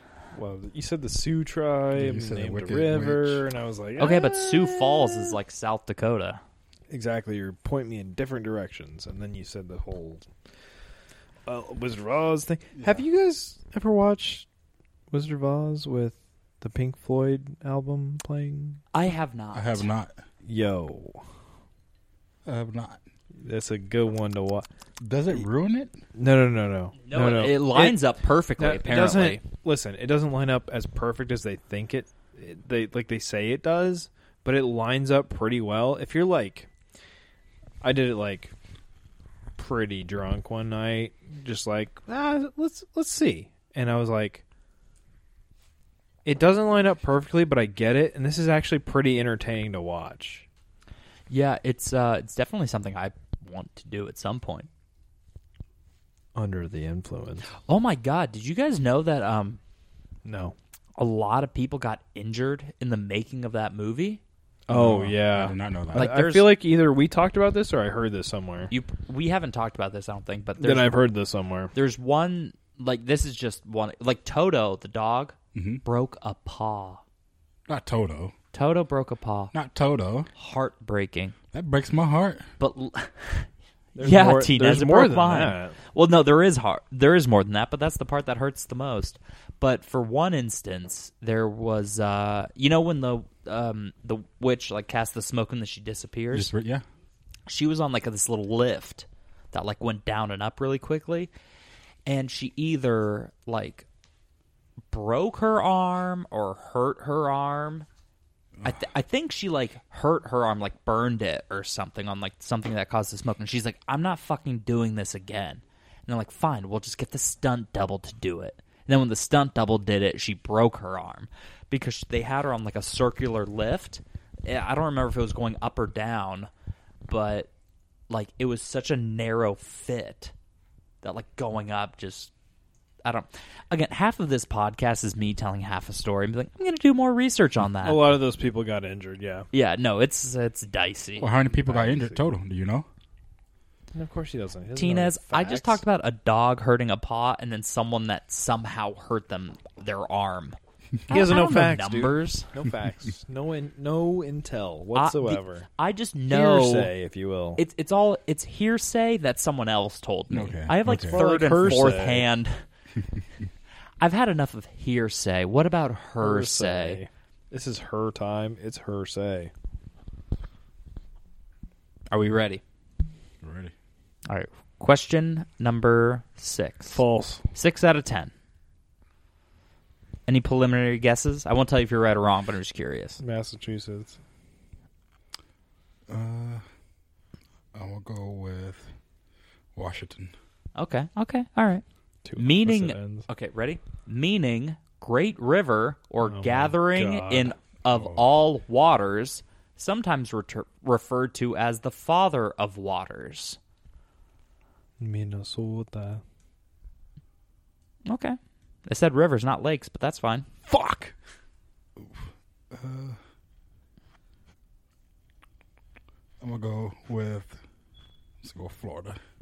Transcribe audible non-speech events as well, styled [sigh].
Well, you said the Sioux tribe, Yeah, you and said the named Wicked a river, Witch. and I was like, Okay, but Sioux "Ah." Falls is like South Dakota. exactly. You're pointing me in different directions, and then you said the whole uh, Wizard of Oz thing. Have you guys ever watched Wizard of Oz with the Pink Floyd album playing? I have not. I have not. Yo, I have not. that's a good one to watch. Does it ruin it? No, no, no, no, No, it- it lines up perfectly. No, apparently, It doesn't, listen, it doesn't line up as perfect as they think it, it- They like they say it does, but it lines up pretty well. If you're like, I did it like pretty drunk one night, just like ah, let's let's see, and I was like, It doesn't line up perfectly, but I get it, and this is actually pretty entertaining to watch. Yeah, it's uh, it's definitely something I want to do at some point. Under the influence. Oh my god, did you guys know that um No. a lot of people got injured in the making of that movie? Oh No, I yeah. did not know that. Like- I- I there's- feel like either we talked about this or I heard this somewhere. You we haven't talked about this, I don't think, but there's Then I've heard this somewhere. there's one like this is just one like Toto the dog Mm-hmm. broke a paw. not Toto. Toto broke a paw. Not Toto. Heartbreaking. That breaks my heart. But l- [laughs] There's yeah, more- Tina, there's it more broke than mine. that. Well, no, there is heart. There is more than that, but that's the part that hurts the most. But for one instance, there was uh, you know when the um, the witch like casts the smoke and then she disappears. Just re- yeah. she was on like this little lift that like went down and up really quickly, and she either like broke her arm or hurt her arm. I, th- I think she like hurt her arm, like burned it or something on like something that caused the smoke. And she's like, I'm not fucking doing this again. And they're like, fine, we'll just get the stunt double to do it. And then when the stunt double did it, she broke her arm because they had her on like a circular lift. Yeah, I don't remember if it was going up or down, but like it was such a narrow fit that like going up just I don't. Again, half of this podcast is me telling half a story. I'm like, I'm going to do more research on that. A lot of those people got injured, yeah. Yeah, no, it's it's dicey. Well, how many people got injured total? Do you know? And of course he doesn't. He doesn't know Tinez, the I just facts. talked about a dog hurting a paw and then someone that somehow hurt them their arm. I- [laughs] He doesn't I know don't facts, dude. numbers. No facts. [laughs] no in, no intel I- whatsoever. the- I, just know Hearsay, if you will. it's it's all it's hearsay that someone else told me. Okay, I have like okay. More third like and fourth hearsay. [laughs] hand. I've had enough of hearsay. What about hearsay? This is her time. It's her say. Are we ready? Ready. All right. Question number six. False. Six out of ten. Any preliminary guesses? I won't tell you if you're right or wrong, but I'm just curious. Massachusetts. Uh, I will go with Washington. Okay. Okay. All right. Two Meaning. opposite ends. Okay. Ready? Meaning great river or Oh my gathering God. Oh. in of all waters, sometimes reter- referred to as the father of waters. Minnesota. Okay. I said rivers, not lakes, but that's fine. Fuck. Uh, I'm gonna go with. Let's go Florida.